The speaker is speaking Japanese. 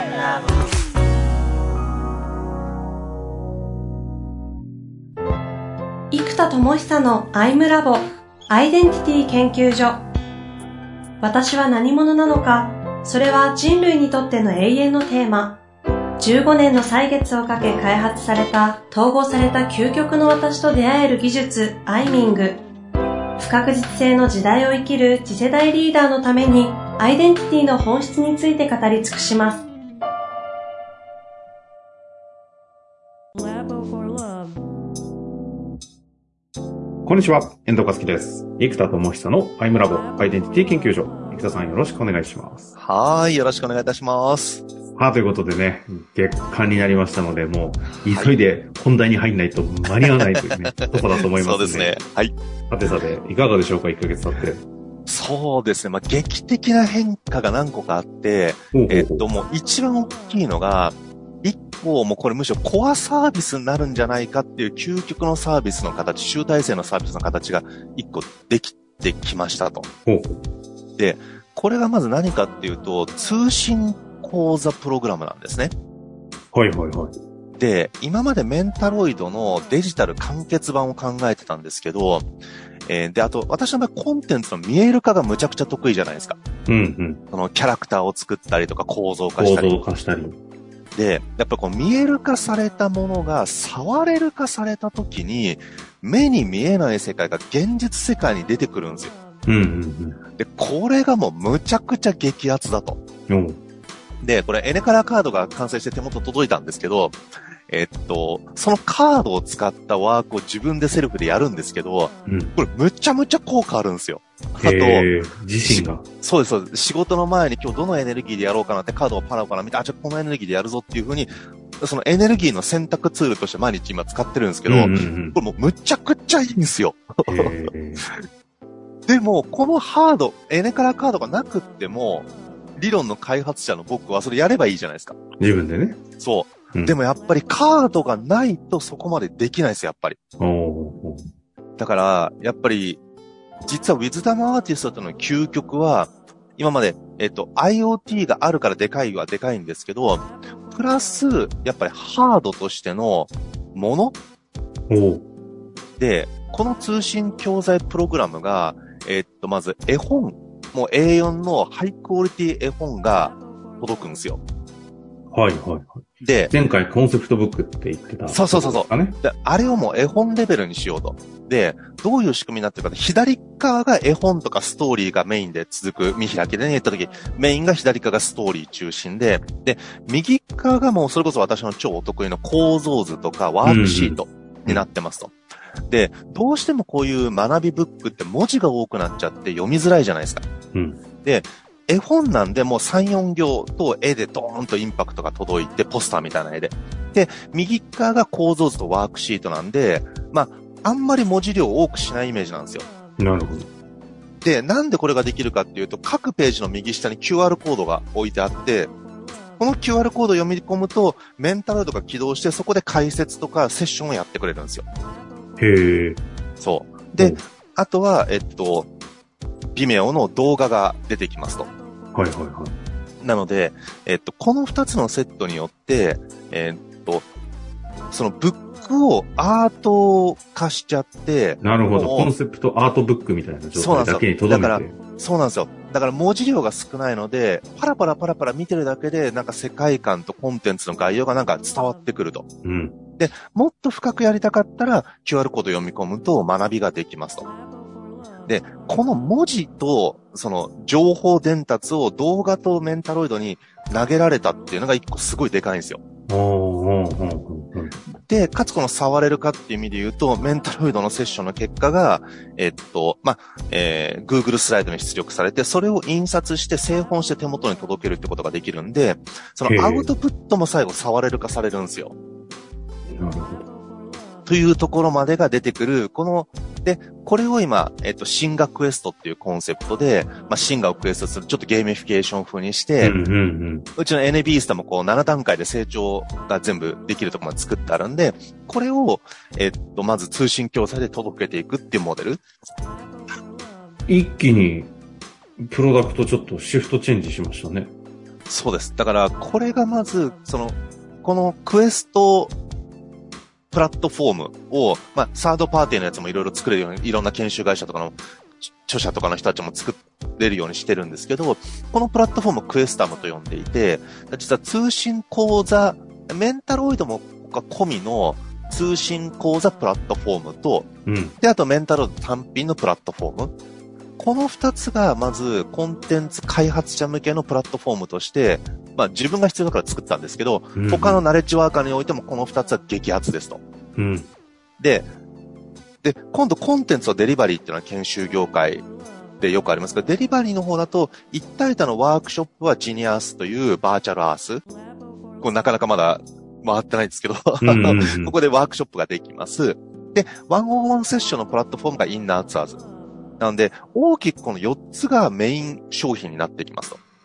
生田智久のアイムラボアイデンティティ研究所。私は何者なのかそれは人類にとっての永遠のテーマ。15年の歳月をかけ開発された統合された究極の私と出会える技術アイミング。不確実性の時代を生きる次世代リーダーのためにアイデンティティの本質について語り尽くします。こんにちは、遠藤和樹です。生田智久のアイムラボアイデンティティ研究所。生田さんよろしくお願いします。はい、よろしくお願いいたします。はあ、ということでね、月間になりましたので、もう、急いで本題に入んないと間に合わないというね、とこだと思いますね。そうですね。はい。さてさて、いかがでしょうか、1ヶ月経って。そうですね。まあ、劇的な変化が何個かあって、えっと、もう一番大きいのが、一個もこれむしろコアサービスになるんじゃないかっていう究極のサービスの形、集大成のサービスの形が一個できてきましたと。で、これがまず何かっていうと、通信講座プログラムなんですね。はいはいはい。で、今までメンタロイドのデジタル完結版を考えてたんですけど、えー、で、あと、私の場合コンテンツの見える化がむちゃくちゃ得意じゃないですか。うんうん。そのキャラクターを作ったりとか構造化したり。構造化したり。で、やっぱこう見える化されたものが触れる化された時に、目に見えない世界が現実世界に出てくるんですよ。うんうんうん。で、これがもうむちゃくちゃ激アツだと。うん。で、これエネカラーカードが完成して手元届いたんですけど、えっと、そのカードを使ったワークを自分でセルフでやるんですけど、うん、これむちゃむちゃ効果あるんですよ。あと、自身が。そうです、そうです。仕事の前に今日どのエネルギーでやろうかなってカードをパラパラ見て、あ、じゃあこのエネルギーでやるぞっていうふうに、そのエネルギーの選択ツールとして毎日今使ってるんですけど、うんうんうん、これもうむちゃくちゃいいんですよ。でも、このハード、エネカラカードがなくっても、理論の開発者の僕はそれやればいいじゃないですか。自分でね。そう。うん、でもやっぱりカードがないとそこまでできないですよ、やっぱり。だから、やっぱり、実はウィズダムアーティストとの究極は、今まで、えっと、IoT があるからでかいはでかいんですけど、プラス、やっぱりハードとしてのもので、この通信教材プログラムが、えっと、まず絵本もう A4 のハイクオリティ絵本が届くんですよ。はいはいはい。で、前回コンセプトブックって言ってた、そうそうそうそう。ね、であれをもう絵本レベルにしようと。で、どういう仕組みになってるか左側が絵本とかストーリーがメインで続く見開きでね、言った時、メインが左側がストーリー中心で、で、右側がもうそれこそ私の超お得意の構造図とかワークシートになってますと。うんうん、で、どうしてもこういう学びブックって文字が多くなっちゃって読みづらいじゃないですか。うん、で、絵本なんでもう3、4行と絵でドーンとインパクトが届いて、ポスターみたいな絵で。で、右側が構造図とワークシートなんで、まあ、あんまり文字量多くしないイメージなんですよ。なるほど。で、なんでこれができるかっていうと、各ページの右下に QR コードが置いてあって、この QR コードを読み込むと、メンタルドが起動して、そこで解説とかセッションをやってくれるんですよ。へえ。そう。で、あとは、えっと、ビメオの動画が出てきますと。はいはいはい。なので、えっと、この二つのセットによって、えっと、そのブックをアート化しちゃって、なるほど。コンセプトアートブックみたいな状態だけにとどめて。そうなんですよ。だから文字量が少ないので、パラパラパラパラ見てるだけで、なんか世界観とコンテンツの概要がなんか伝わってくると。うん。で、もっと深くやりたかったら、QR コード読み込むと学びができますと。で、この文字と、その情報伝達を動画とメンタロイドに投げられたっていうのが一個すごいでかいんですよ。で、かつこの触れるかっていう意味で言うと、メンタロイドのセッションの結果が、えっと、まあ、えー、Google スライドに出力されて、それを印刷して製本して手元に届けるってことができるんで、そのアウトプットも最後触れる化されるんですよ。なるほど。というところまでが出てくる、この、で、これを今、えっと、シンガクエストっていうコンセプトで、まあ、シンガをクエストする、ちょっとゲーミフィケーション風にして、うんうんうん、うちの NB スタもこう7段階で成長が全部できるところまで作ってあるんで、これを、えっと、まず通信教材で届けていくっていうモデル。一気に、プロダクトちょっとシフトチェンジしましたね。そうです。だから、これがまず、その、このクエストプラットフォームを、まあ、サードパーティーのやつもいろいろ作れるように、いろんな研修会社とかの著者とかの人たちも作れるようにしてるんですけど、このプラットフォームクエスタムと呼んでいて、実は通信講座、メンタロイドも込みの通信講座プラットフォームと、うん、で、あとメンタロイド単品のプラットフォーム。この二つが、まず、コンテンツ開発者向けのプラットフォームとして、まあ自分が必要だから作ったんですけど、うん、他のナレッジワーカーにおいてもこの二つは激アツですと。うん、で、で、今度コンテンツのデリバリーっていうのは研修業界でよくありますが、デリバリーの方だと、一体多のワークショップはジニアースというバーチャルアース。これなかなかまだ回ってないんですけど ここでワークショップができます。で、ワンオンワンセッションのプラットフォームがインナーツアーズ。なので、大きくこの4つがメイン商品になってきますと。